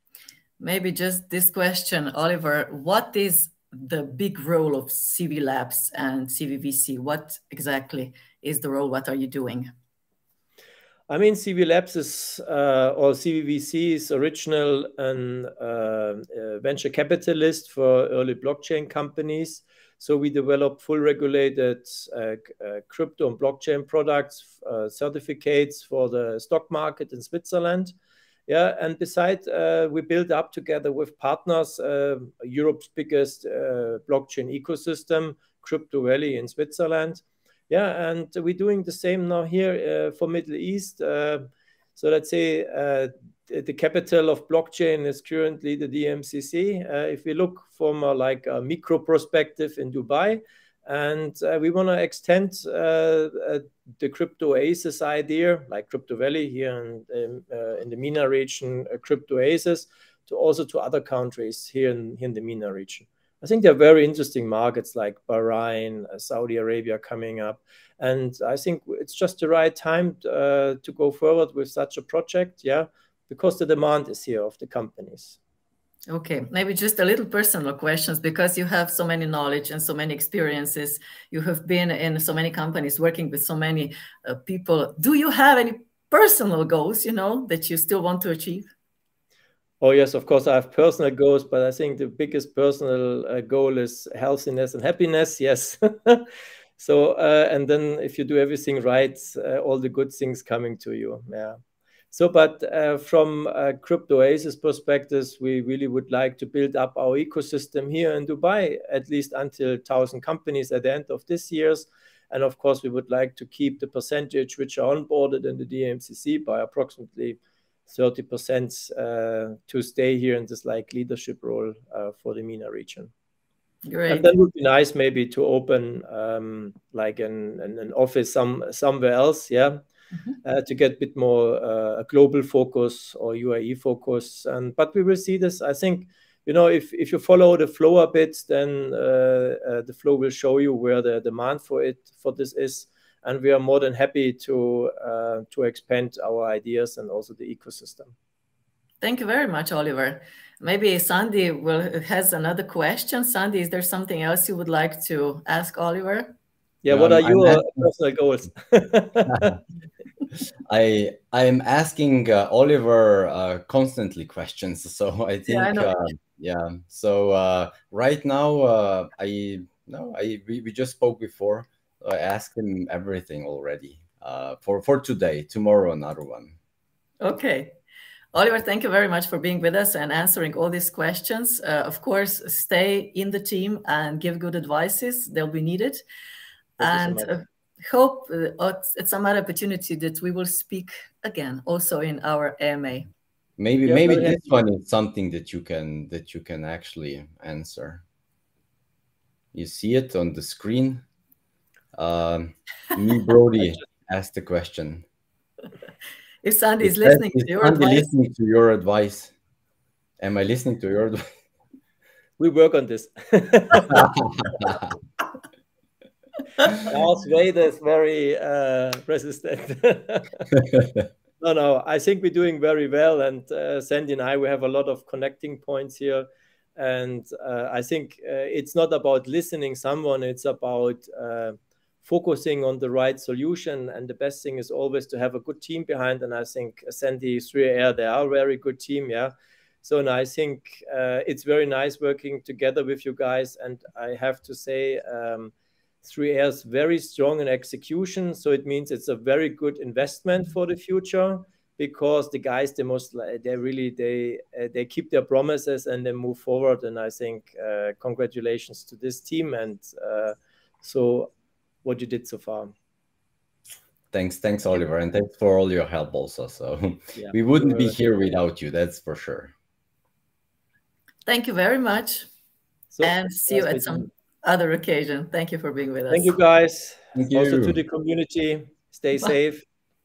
Maybe just this question, Oliver. What is the big role of CV Labs and CVVC? What exactly is the role? What are you doing? I mean, CV Labs is, uh, or CVVC is original and uh, venture capitalist for early blockchain companies. So we develop full regulated uh, uh, crypto and blockchain products, uh, certificates for the stock market in Switzerland. Yeah, and besides, uh, we build up together with partners Europe's biggest blockchain ecosystem, Crypto Valley in Switzerland. Yeah, and we're doing the same now here for Middle East. so let's say the capital of blockchain is currently the DMCC. Uh, if we look from a, like a micro perspective in Dubai, and uh, we want to extend uh, uh, the crypto oasis idea, like Crypto Valley here in, uh, the MENA region, crypto oasis, to also to other countries here in, here in the MENA region. I think there are very interesting markets like Bahrain, Saudi Arabia coming up. And I think it's just the right time to go forward with such a project. Yeah because the demand is here of the companies. Okay, maybe just a little personal questions because you have so many knowledge and so many experiences. You have been in so many companies working with so many uh, people. Do you have any personal goals, you know, that you still want to achieve? Oh, yes, of course, I have personal goals, but I think the biggest personal uh, goal is healthiness and happiness. Yes. so, uh, and then if you do everything right, uh, all the good things coming to you. Yeah. So, but uh, from Crypto Oasis perspective, we really would like to build up our ecosystem here in Dubai, at least until 1,000 companies at the end of this year's. And of course, we would like to keep the percentage which are onboarded in the DMCC by approximately 30% uh, to stay here in this like leadership role uh, for the MENA region. Great. And that would be nice maybe to open um, like an, an, an office some somewhere else, yeah, mm-hmm. uh, to get a bit more uh, a global focus or UAE focus. And but we will see this. I think you know if if you follow the flow a bit, then uh, uh, the flow will show you where the demand for it for this is. And we are more than happy to uh, to expand our ideas and also the ecosystem. Thank you very much, Oliver. Maybe Sandi will has another question. Sandi, is there something else you would like to ask Oliver? Yeah, um, what are your personal goals? I I'm asking uh, Oliver uh, constantly questions, so I think yeah. I uh, yeah. So uh, right now, uh, I no, I we, we just spoke before. I asked him everything already uh, for for today. Tomorrow, another one. Okay. Oliver, thank you very much for being with us and answering all these questions. of course, stay in the team and give good advices. They'll be needed. Thank and hope uh, at some other opportunity that we will speak again also in our AMA. Maybe yeah, maybe this one is something that you can that you can actually answer. You see it on the screen. Um, me Brody asked the question. If Sandi is listening to your Sandi advice. listening to your advice. Am I listening to your advice? We work on this. Darth Vader is very uh, resistant. no, no, I think we're doing very well. And uh, Sandi and I, we have a lot of connecting points here. And uh, I think uh, it's not about listening someone, it's about uh, focusing on the right solution. And the best thing is always to have a good team behind. And I think Sandi, 3Air, they are a very good team. Yeah. So and I think uh, it's very nice working together with you guys. And I have to say, um, 3Air's very strong in execution. So it means it's a very good investment for the future because the guys they most they really they uh, they keep their promises and they move forward. And I think uh, congratulations to this team and uh, so what you did so far. thanks thanks oliver and thanks for all your help also so yeah. we wouldn't be here without you that's for sure thank you very much so, and see you at some other occasion thank you for being with us thank you guys thank you. also to the community stay Bye. safe